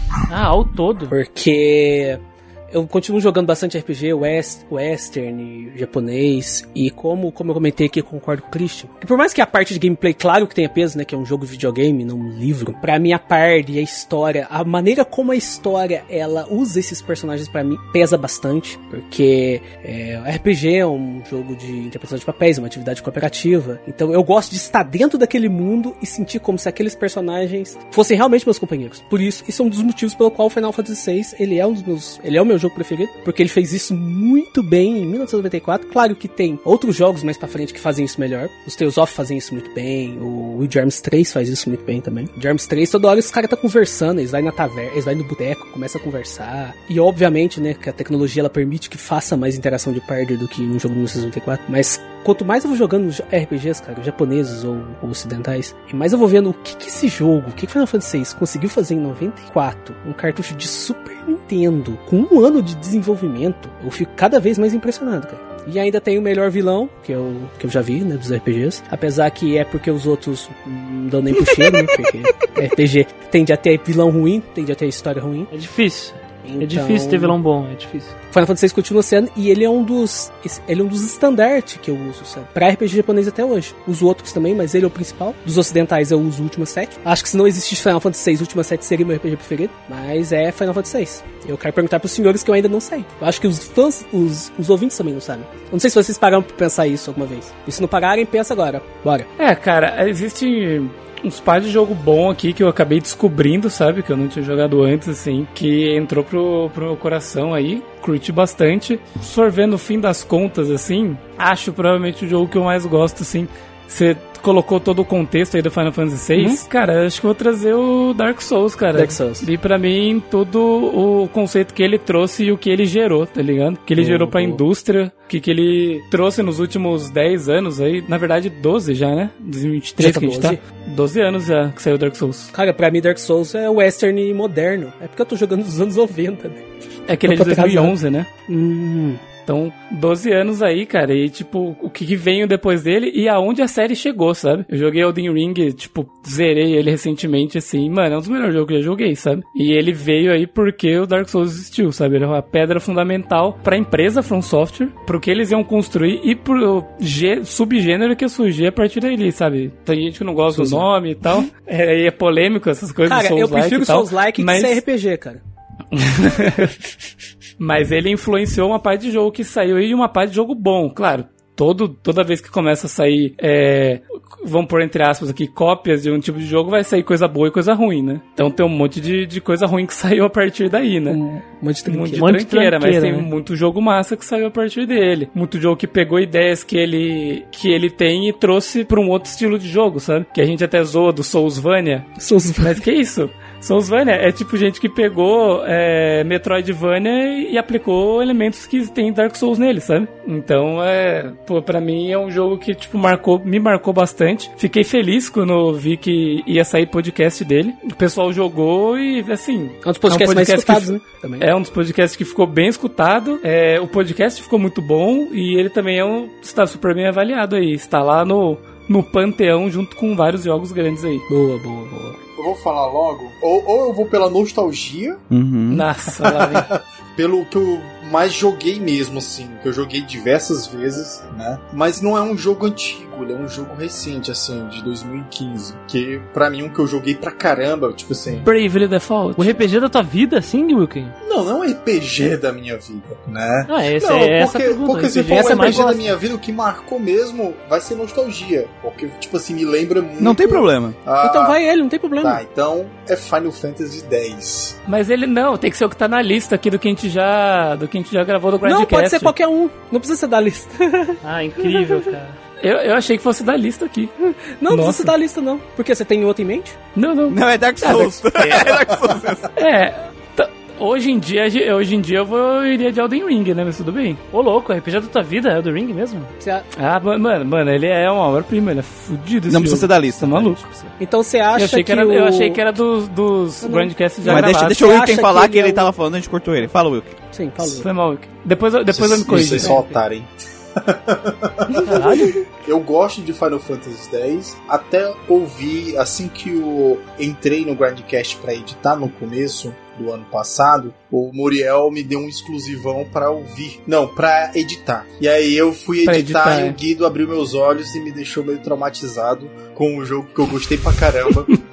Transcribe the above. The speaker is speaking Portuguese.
Ah, ao todo. Porque eu continuo jogando bastante RPG, west, western, e japonês, e como, como eu comentei aqui, eu concordo com o Christian. E por mais que a parte de gameplay, claro que tenha peso, né, que é um jogo de videogame, não um livro, pra mim a parte e a história, a maneira como a história, ela usa esses personagens pra mim, pesa bastante, porque é, RPG é um jogo de interpretação de papéis, uma atividade cooperativa, então eu gosto de estar dentro daquele mundo e sentir como se aqueles personagens fossem realmente meus companheiros. Por isso, isso é um dos motivos pelo qual o Final Fantasy VI, ele é um dos meus, ele é o meu jogo preferido, porque ele fez isso muito bem em 1994. Claro que tem outros jogos mais pra frente que fazem isso melhor. Os Tales of fazem isso muito bem, o Will Germs 3 faz isso muito bem também. Germs 3, toda hora os caras tá conversando, eles vai na taverna, eles vai no boteco, começa a conversar. E obviamente, né, que a tecnologia ela permite que faça mais interação de party do que um jogo de 1964, mas quanto mais eu vou jogando os RPGs, cara, japoneses ou, ou ocidentais, e mais eu vou vendo o que que esse jogo, o que que Final Fantasy VI conseguiu fazer em 94, um cartucho de Super Nintendo, com um ano de desenvolvimento, eu fico cada vez mais impressionado, cara. E ainda tem o melhor vilão, que eu, que eu já vi, né, dos RPGs. Apesar que é porque os outros não dão nem pro cheiro, né? Porque RPG tende a ter vilão ruim, tende a ter história ruim. É difícil. Então, É difícil ter vilão bom, é difícil. Final Fantasy VI continua sendo, e ele é um dos esse- ele é um dos estandartes que eu uso, sabe? Pra RPG japonês até hoje. Uso outros também, mas ele é o principal. Dos ocidentais eu uso Última 7. Acho que se não existisse Final Fantasy VI, Última 7 seria meu RPG preferido, mas é Final Fantasy VI. Eu quero perguntar pros senhores que eu ainda não sei. Eu acho que os fãs, os, os ouvintes também não sabem. Eu não sei se vocês pararam pra pensar isso alguma vez. E se não pararem, pensa agora. Bora. É, cara, existe uns par de jogo bom aqui que eu acabei descobrindo, sabe? Que eu não tinha jogado antes, assim, que entrou pro, pro meu coração aí, curti bastante. Sorvendo no fim das contas, assim, acho provavelmente o jogo que eu mais gosto, assim. Você colocou todo o contexto aí do Final Fantasy VI. Cara, acho que eu vou trazer o Dark Souls, cara. Dark Souls. E pra mim, todo o conceito que ele trouxe e o que ele gerou, tá ligado? Que ele gerou pra indústria, o que, que ele trouxe nos últimos 10 anos aí, na verdade 12 já, né? 2023 Já tá que a gente 12? tá. 12 anos já que saiu Dark Souls. Cara, pra mim Dark Souls é western e moderno. É porque eu tô jogando dos anos 90, né? É aquele Eu de tô até 2011, né? Hum. Então, 12 anos aí, cara, e tipo, o que que veio depois dele e aonde a série chegou, sabe? Eu joguei Elden Ring, tipo, zerei ele recentemente, assim, mano, é um dos melhores jogos que eu já joguei, sabe? E ele veio aí porque o Dark Souls existiu, sabe? Ele é uma pedra fundamental pra empresa From Software, pro que eles iam construir e pro gê- subgênero que ia surgir a partir dali, sabe? Tem gente que não gosta do nome e tal, é, e é polêmico essas coisas, Cara, eu Souls-like prefiro e tal, Souls Like que mas- CRPG, cara. Mas ele influenciou uma parte de jogo que saiu e uma parte de jogo bom, claro. Todo, toda vez que começa a sair, é, vamos pôr entre aspas aqui, cópias de um tipo de jogo, vai sair coisa boa e coisa ruim, né? Então tem um monte de, de coisa ruim que saiu a partir daí, né? Um monte de Tem muito de Um Hum, monte de tranqueira, mas tem tranqueira, né? muito jogo massa que saiu a partir dele. Muito jogo que pegou ideias que ele, que ele tem e trouxe pra um outro estilo de jogo, sabe? Que a gente até zoa do Soulsvania, Souls mas que isso? Soulsvania é tipo gente que pegou é, Metroidvania e aplicou elementos que tem Dark Souls nele, sabe? Então, é, pô, pra mim é um jogo que, tipo, marcou, me marcou bastante. Fiquei feliz quando eu vi que ia sair podcast dele. O pessoal jogou e, assim, É um dos podcasts É um podcast mais que- escutados, né? Também. é um dos podcasts que ficou bem escutado. É, o podcast ficou muito bom e ele também é um, está super bem avaliado aí. Está lá no, no panteão junto com vários jogos grandes aí. Boa, boa, boa. Eu vou falar logo. Ou, ou eu vou pela nostalgia, Uhum. Nossa, lá vem. pelo que eu mais joguei mesmo, assim. Que eu joguei diversas vezes, né? Mas não é um jogo antigo, ele é um jogo recente, assim, de 2015. Que pra mim, um que eu joguei pra caramba, tipo assim. Bravely Default. O RPG da tua vida, sim, Wilkin? Não, não é um RPG da minha vida, né? Ah, essa, não, é essa a porque, pergunta. porque se RPG, for essa é um mais RPG da gosta. minha vida, o que marcou mesmo vai ser nostalgia. Porque, tipo assim, me lembra muito. Não tem problema. a- Então vai ele, não tem problema. Tá, então é Final Fantasy X. Mas ele não, tem que ser o que tá na lista aqui do que a gente já, do que a gente já gravou do Grindcast. não, pode ser qualquer um. Não precisa ser da lista. Ah, incrível, cara. Eu, eu achei que fosse da lista aqui. Não, não precisa Nossa. ser da lista, não. Porque você tem outro em mente? Não, não. Não, é Dark Souls. É Dark Souls. É, tá- hoje em dia, hoje em dia eu, vou, eu iria de Elden Ring, né? Mas tudo bem. Ô, louco, o RPG da tua vida é o do Ring mesmo? Você a- Ah, ma- mano, mano, ele é uma obra-prima, ele é fudido esse Não precisa ser jogo. da lista. Tá maluco. Então você acha Eu achei que, era, o... eu achei que era dos, dos Grandcasts já Mas deixa, gravados. deixa o Você Wilken acha falar que que, ele ele é um- tava falando, a gente cortou ele. Fala, Wilken. Sim, falou. Foi mal. Depois, eu- depois eu me corrijo. Vocês são otários, hein? Caralho. Eu gosto de Final Fantasy X, até ouvi assim que eu entrei no Grindcast pra editar no começo do ano passado, o Muriel me deu um exclusivão pra ouvir. Não, pra editar. E aí eu fui Pra editar, editar, e é. o Guido abriu meus olhos e me deixou meio traumatizado com um jogo que eu gostei pra caramba,